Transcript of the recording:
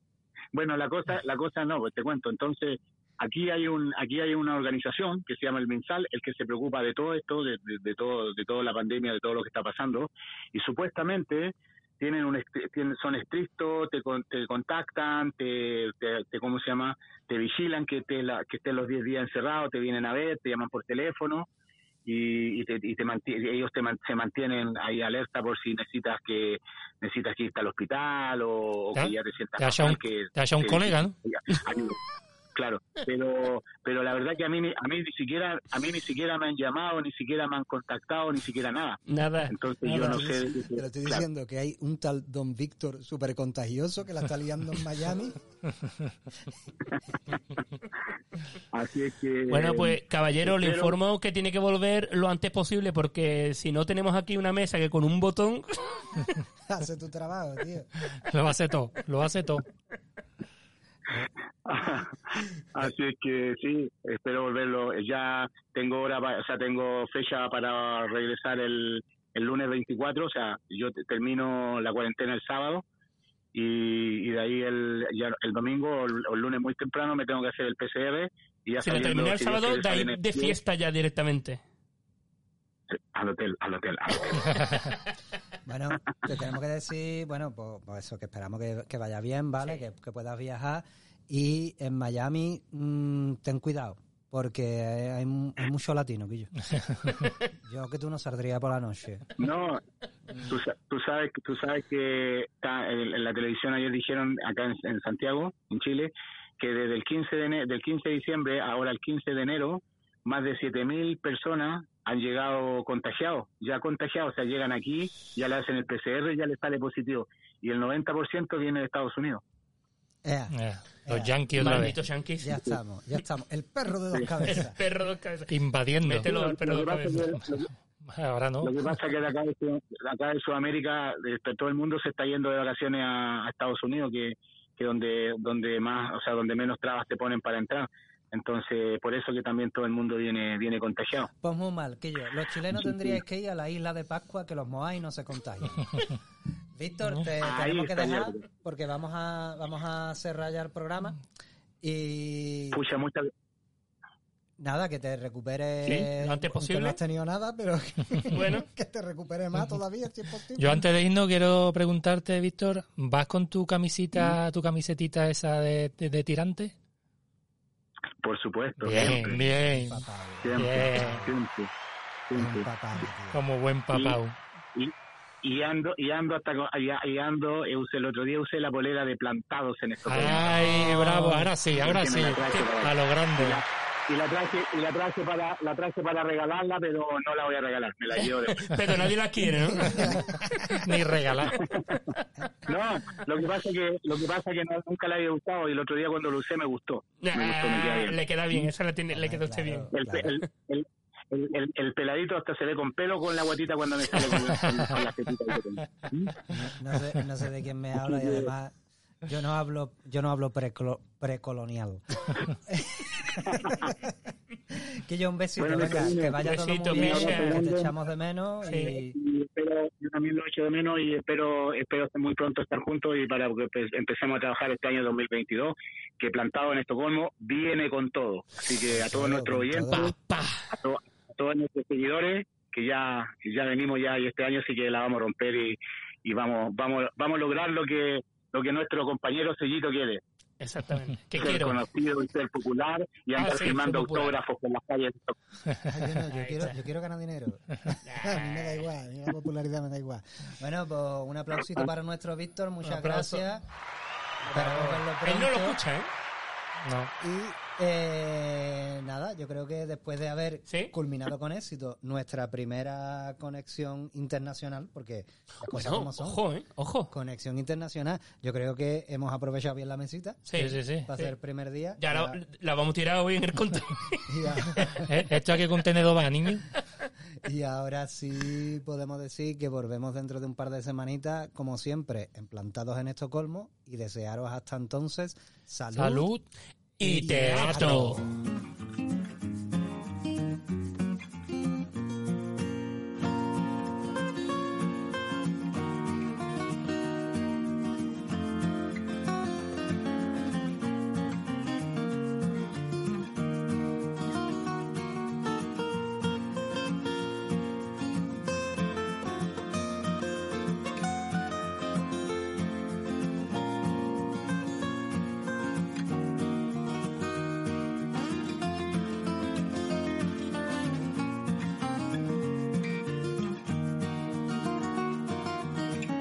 Bueno, la cosa, la cosa no, pues te cuento. Entonces, aquí hay un, aquí hay una organización que se llama el MinSal, el que se preocupa de todo esto, de, de- de todo, de toda la pandemia, de todo lo que está pasando, y supuestamente tienen un estri- tienen- son estrictos, te, con- te contactan, te, te, te- ¿cómo se llama? Te vigilan que te la- que estés los 10 días encerrado, te vienen a ver, te llaman por teléfono y, y te, y te manti- ellos te man- se mantienen ahí alerta por si necesitas que necesitas que irte al hospital o, o Ya, que ya te sientas te haya mal, un- que Te ha hecho un Sí. colega, ¿no? Ayuda. claro. Pero, pero la verdad que a mí, ni- a mí ni siquiera, a mí ni siquiera me han llamado, ni siquiera me han contactado, ni siquiera nada. Nada. Entonces Te yo lo no estoy sé. dic- Te lo estoy claro. diciendo que hay un tal Don Víctor súper contagioso que la está liando en Miami. Así es que. Bueno, pues caballero, le espero- informo que tiene que volver lo antes posible porque si no tenemos aquí una mesa que con un botón... Hace tu trabajo, tío. Lo hace todo, lo hace todo. Así es que sí, espero volverlo. Eh, Ya tengo hora, pa- o sea, tengo fecha para regresar el, el lunes 24, o sea, yo te- termino la cuarentena el sábado y, y de ahí el, ya el domingo o el, o el lunes muy temprano me tengo que hacer el PCR y ya Si la saliendo, terminé el si Dios sábado, quiere, de ahí salen el de lunes fiesta ya directamente. Al hotel, al hotel, al hotel. Bueno, te tenemos que decir, bueno, pues, pues eso, que esperamos que, que vaya bien, ¿vale? Que, que puedas viajar. Y en Miami, mm, ten cuidado, porque hay, mu- hay mucho latino, Guillo. Yo que tú no saldrías por la noche. No, tú, sa- tú sabes, tú sabes que está- en, en la televisión ayer dijeron acá en, en Santiago, en Chile, que desde el 15 de, ene- del 15 de diciembre, ahora el 15 de enero, más de 7.000 personas han llegado contagiados, ya contagiados, o sea, llegan aquí, ya le hacen el PCR, ya les sale positivo. Y el 90% viene de Estados Unidos. Ea, Eh, los yankees otra vez, Maldito yankees. ya estamos, ya estamos. El perro de dos cabezas. Perro dos cabezas. invadiendo. Mételo al perro Lo dos que pasa es cabezas. que- lo que- Ahora no. Lo que pasa es que de acá de, Sud- de acá de Sudamérica este, todo el mundo se está yendo de vacaciones a, a Estados Unidos, que, que donde donde más, o sea, donde menos trabas te ponen para entrar. Entonces, por eso que también todo el mundo viene viene contagiado. Pues muy mal, que yo. Los chilenos tendríais que ir a la isla de Pascua que los Moai no se contagian. Víctor, te Ahí tenemos que está ya. dejar porque vamos a, vamos a cerrar ya el programa. Y Escucha muchas nada, que te recuperes. Sí, lo antes que posible. no has tenido nada, pero que, Bueno. que te recuperes más todavía, si es posible. Yo antes de irnos quiero preguntarte, Víctor, ¿vas con tu Mm. Mm. camisita, tu camisetita esa de, de- de tirante? por supuesto. Bien, siempre, bien, Papá, siempre, bien. siempre, siempre. un papá, tío. como buen papau. Y ando, y ando hasta con- y, y ando, eh, usé- el otro día usé la polera de plantados en estos Ah. días. Ay, bravo, ahora sí, ahora sí, a lo grande. Y la traje, y la traje para, la traje para regalarla, pero no la voy a regalar, me la llevo después. Pero nadie las quiere, ¿no? Ni regalar. No, lo que pasa que lo que pasa que no- nunca le había gustado y el otro día cuando lo usé me gustó. Me gustó, me queda Ah, bien. le queda bien, esa la tiene, le queda usted bien. Claro. El, pe- el, el, el, el- el peladito hasta se ve con pelo con la guatita cuando me sale con la, con la- con la tetita que tengo. No sé, no sé de quién me habla y además yo no hablo, yo no hablo precolo- precolonial. que yo un besito, Bueno, venga, besito. que vaya todo Besito, muy bien, Micha. que te echamos de menos Sí. y Y espero, yo también lo echo de menos y espero espero muy pronto estar juntos y para que empe- empecemos a trabajar este año 2022 que plantado en Estocolmo viene con todo. Así que a Todo, todos nuestros con oyentes, todo. Pa. a, to- a todos nuestros seguidores que ya que ya venimos ya y este año sí que la vamos a romper y, y vamos vamos vamos a lograr lo que lo que nuestro compañero Sellito quiere Exactamente. ¿Qué ser quiero? conocido y ser popular y Ah, andar sí, firmando ser popular. autógrafos por las calles Ah, yo, no, yo Ahí quiero, está. yo quiero ganar dinero. A mí me da igual, a mí la popularidad me da igual. Bueno, pues un aplausito para nuestro Víctor, Un muchas aplauso. gracias. Esperamos verlo Él no lo pronto. escucha, ¿eh? No. Y eh, nada, yo creo que después de haber ¿Sí? culminado con éxito nuestra primera conexión internacional, porque las Pues cosas Bueno, como son, ojo, ¿eh? Ojo. conexión internacional, yo creo que hemos aprovechado bien la mesita Sí, sí, sí. para Sí. ser el primer día. Ya Y la, la vamos a tirar hoy en el control. y a- Eh, ¿Esto aquí contenedor va, niño? y ahora sí podemos decir que volvemos dentro de un par de semanitas, como siempre, emplantados en Estocolmo y desearos hasta entonces Salud y teatro.